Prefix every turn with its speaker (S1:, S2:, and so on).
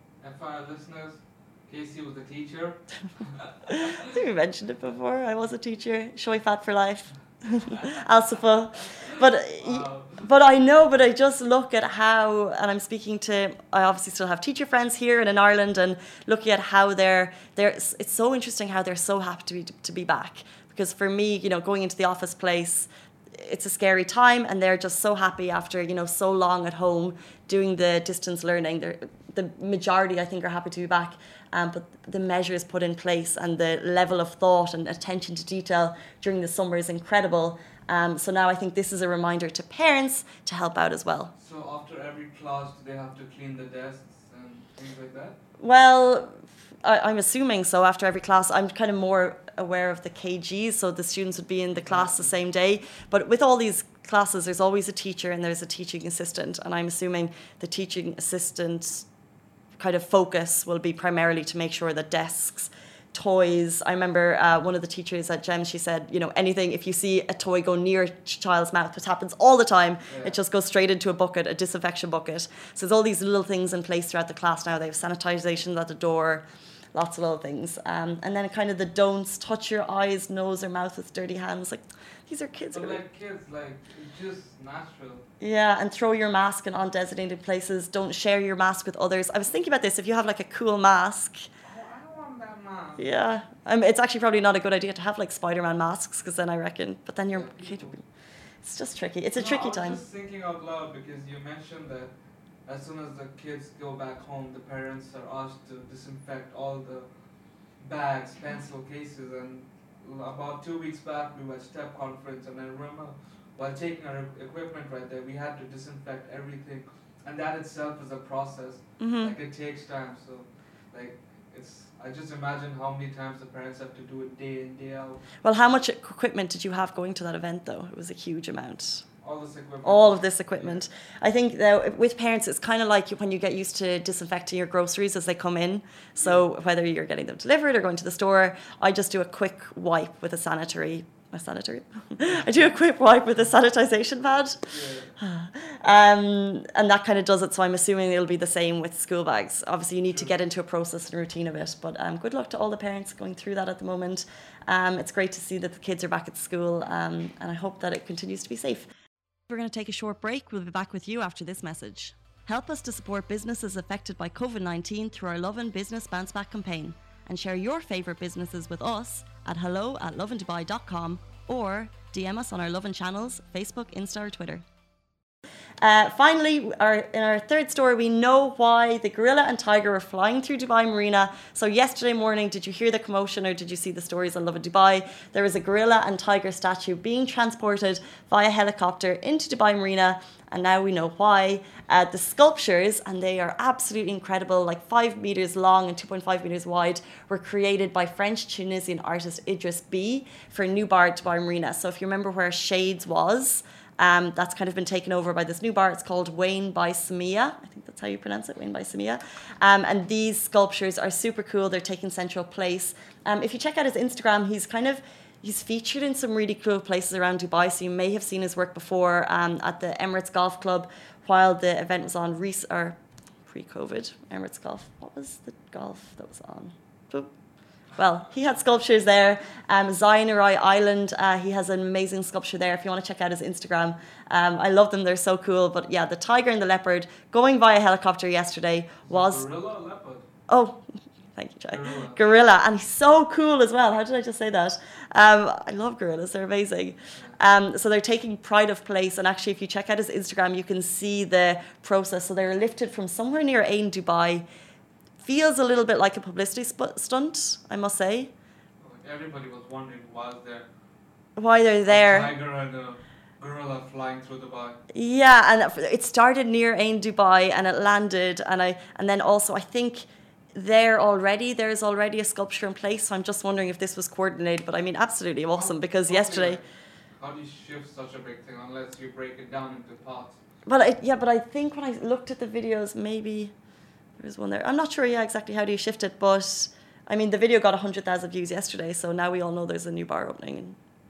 S1: And for our listeners, Casey was a teacher.
S2: I think we mentioned it before. I was a teacher. Showy fat for life. Alsafa. But
S1: Wow.
S2: Um, but I know, but I just look at how, and I'm speaking to, I obviously still have teacher friends here and in Ireland, and looking at how they're, they're, it's so interesting how they're so happy to be, to be back. Because for me, you know, going into the office place, it's a scary time, and they're just so happy after, you know, so long at home doing the distance learning. They're, the majority, I think, are happy to be back. Um, but the measures put in place and the level of thought and attention to detail during the summer is incredible. Um, so now I think this is a reminder to parents to help out as well.
S1: So after every class, do they have to clean the desks and things like that?
S2: Well, I, I'm assuming so. After every class, I'm kind of more aware of the KGs, so the students would be in the class the same day. But with all these classes, there's always a teacher and there's a teaching assistant, and I'm assuming the teaching assistant kind of focus will be primarily to make sure that desks toys i remember uh, one of the teachers at gem she said you know anything if you see a toy go near a child's mouth which happens all the time
S1: Yeah.
S2: it just goes straight into a bucket a disinfection bucket. So there's all these little things in place throughout the class now. They have sanitization at the door lots of little things um, and then kind of the don'ts touch your eyes nose or mouth with dirty hands like these are kids
S1: But like kids, like it's just natural.
S2: yeah, and throw your mask in undesignated places. Don't share your mask with others. I was thinking about this. If you have like a cool mask,
S1: Oh, I don't want that mask.
S2: yeah, um, it's actually probably not a good idea to have like Spider-Man masks because then I reckon. But then your kid, it's just tricky. It's a
S1: No,
S2: tricky
S1: I was
S2: time.
S1: just thinking out loud because you mentioned that as soon as the kids go back home, the parents are asked to disinfect all the bags, pencil cases, and about two weeks back we were at STEP conference, and I remember while taking our equipment right there, we had to disinfect everything, and that itself is a process.
S2: hmm
S1: Like it takes time, so like it's. I just imagine how many times the parents have to do it day in day out.
S2: Well, how much equipment did you have going to that event though? It was a huge amount.
S1: All this equipment.
S2: all of this equipment. I think that with parents, it's kind of like when you get used to disinfecting your groceries as they come in. So whether you're getting them delivered or going to the store, I just do a quick wipe with a sanitary. A sanitary. I do a quick wipe with a sanitization pad,
S1: Yeah.
S2: um, and that kind of does it. So I'm assuming it'll be the same with school bags. Obviously, you need to get into a process and routine of it. But um, good luck to all the parents going through that at the moment. Um, it's great to see that the kids are back at school, um, and I hope that it continues to be safe. We're going to take a short break. We'll be back with you after this message. Help us to support businesses affected by COVID 19 through our Lovin Business Bounce Back campaign and share your favourite businesses with us at hello at lovindubai.com or DM us on our Lovin channels Facebook, Insta, or Twitter. Uh, finally, our, in our third story, we know why the gorilla and tiger were flying through Dubai Marina. So, yesterday morning, did you hear the commotion or did you see the stories on Lovin Dubai? There was a gorilla and tiger statue being transported via helicopter into Dubai Marina, and now we know why. Uh, the sculptures, and they are absolutely incredible, like five meters long and 2.5 meters wide, were created by French Tunisian artist Idriss B for New Bar Dubai Marina. So, if you remember where Shades was, um, that's kind of been taken over by this new bar. It's called Wayne by Samia. I think that's how you pronounce it, Wayne by Samia. Um, and these sculptures are super cool. They're taking central place. Um, if you check out his Instagram, he's kind of he's featured in some really cool places around Dubai. So you may have seen his work before um, at the Emirates Golf Club while the event was on rec- or pre-COVID Emirates Golf. What was the golf that was on? Boop. Well, he had sculptures there. Um, Zainarai Island, uh, he has an amazing sculpture there. If you want to check out his Instagram, um, I love them. They're so cool. But yeah, the tiger and the leopard going via helicopter yesterday was
S1: gorilla or leopard.
S2: oh, thank you, Jai.
S1: Gorilla.
S2: Gorilla, and he's so cool as well. How did I just say that? Um, I love gorillas; they're amazing. Um, so they're taking pride of place, and actually, if you check out his Instagram, you can see the process. So they're lifted from somewhere near Ain, Dubai. Feels a little bit like a publicity sp- stunt, I must say.
S1: Everybody was wondering why is there
S2: Why they're there?
S1: tiger and a gorilla flying through Dubai.
S2: Yeah, and it started near Ain Dubai and it landed, and I and then also I think there already there's already a sculpture in place. So I'm just wondering if this was coordinated. But I mean, absolutely awesome because
S1: How do you,
S2: yesterday.
S1: How do you shift such a big thing unless you break it down into parts?
S2: Well, I, yeah, but I think when I looked at the videos, maybe there was one there. I'm not sure. Yeah, exactly how do you shift it, but I mean, the video got hundred thousand views yesterday, so now we all know there's a new bar opening in